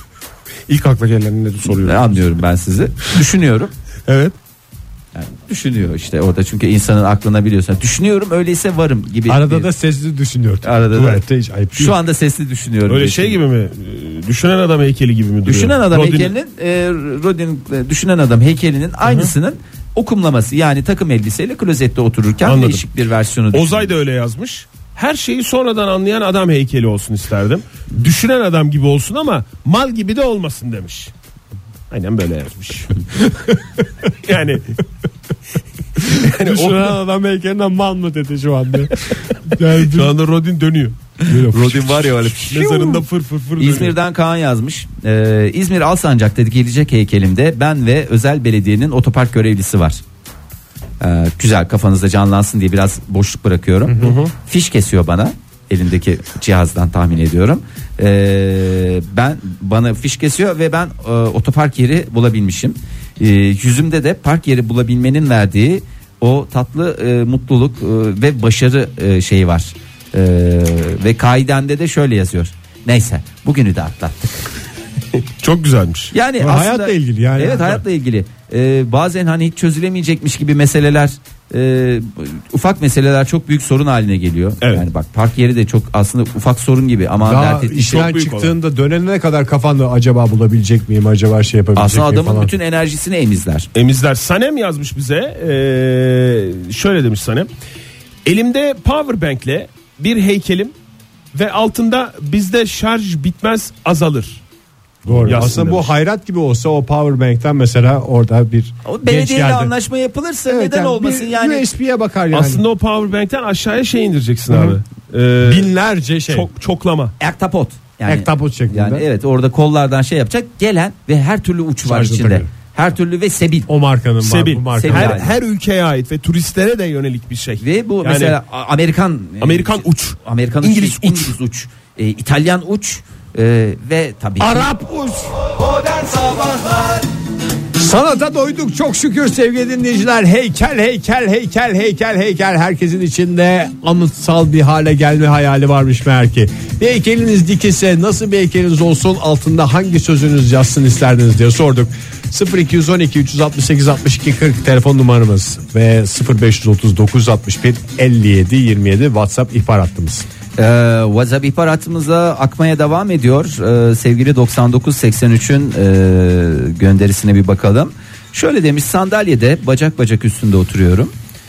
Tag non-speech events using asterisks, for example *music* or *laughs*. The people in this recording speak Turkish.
İlk akla gelenini de soruyorum. Anlıyorum ben sizi. Düşünüyorum. Evet. Düşünüyor işte orada çünkü insanın aklına biliyorsun. Düşünüyorum öyleyse varım gibi. Arada bir- da sesli düşünüyor. Arada da- Tuvalette hiç ayıp değil. şu anda sesli düşünüyorum. Öyle diye şey gibi mi? Ee, Düşünen adam heykeli gibi mi duruyor? Düşünen adam Rodin- heykelinin e, Rodin e, düşünen adam heykelinin aynısının okumlaması yani takım elbiseyle klozette otururken Anladım. değişik bir versiyonu. Ozay da öyle yazmış. Her şeyi sonradan anlayan adam heykeli olsun isterdim. Düşünen adam gibi olsun ama mal gibi de olmasın demiş. Aynen böyle *laughs* yazmış. yani Düşünen adam heykelinden mal mı dedi şu anda. yani şu anda Rodin dönüyor. Rodin var ya öyle. şey Mezarında fır fır fır dönüyor. İzmir'den Kaan yazmış. E, İzmir Alsancak'ta gelecek heykelimde ben ve özel belediyenin otopark görevlisi var. E, güzel kafanızda canlansın diye biraz boşluk bırakıyorum. Fiş kesiyor bana elindeki cihazdan tahmin ediyorum. E, ben bana fiş kesiyor ve ben e, otopark yeri bulabilmişim. E, yüzümde de park yeri bulabilmenin verdiği o tatlı e, mutluluk e, ve başarı e, şeyi var. E, ve kaidende de şöyle yazıyor. Neyse bugünü de atlattık. Çok güzelmiş. Yani Ama aslında, hayatla ilgili yani. Evet hayatla ilgili. Ee, bazen hani hiç çözülemeyecekmiş gibi meseleler e, ufak meseleler çok büyük sorun haline geliyor. Evet. Yani bak park yeri de çok aslında ufak sorun gibi ama Daha dert ettiği şey- işten büyük çıktığında dönene kadar kafanda acaba bulabilecek miyim acaba şey yapabilecek aslında miyim adamın falan. bütün enerjisini emizler. Emizler Sanem yazmış bize. Ee, şöyle demiş Sanem. Elimde power bank'le bir heykelim ve altında bizde şarj bitmez azalır. Doğru. Yazsın Aslında bu demiş. hayrat gibi olsa o power bank'ten mesela orada bir O genç belediyeyle geldi. anlaşma yapılırsa Evet, neden yani olmasın bir yani. USB'ye bakar yani. Aslında o power bank'ten aşağıya şey indireceksin Hı abi. hı. Ee, binlerce şey. çok çoklama. Ektapot. Yani, Ektapot şeklinde. Yani evet orada kollardan şey yapacak gelen ve her türlü uç var Şarjı içinde. takıyor. Her türlü ve sebil. o markanın Sebil. var bu markanın. Sebil. var. Her, yani. her ülkeye ait ve turistlere de yönelik bir şey. Ve bu Yani mesela A- Amerikan e, Amerikan şey- uç. Amerikan İngiliz uç, değil, uç. İngiliz uç, e, İtalyan uç e, ve tabii ki- Modern Sabahlar Sanata doyduk çok şükür sevgili dinleyiciler. Heykel, heykel, heykel, heykel, heykel. Herkesin içinde anıtsal bir hale gelme hayali varmış meğer ki. Bir heykeliniz dikilse nasıl bir heykeliniz olsun altında hangi sözünüz yazsın isterdiniz *laughs* diye sorduk. 0212 368 62 40 telefon numaramız ve 0539 61 57 27 WhatsApp ihbar hattımız. Ee, WhatsApp ihbar hattımıza akmaya devam ediyor. Ee, sevgili 9983'ün e, gönderisine bir bakalım. Şöyle demiş sandalyede bacak bacak üstünde oturuyorum.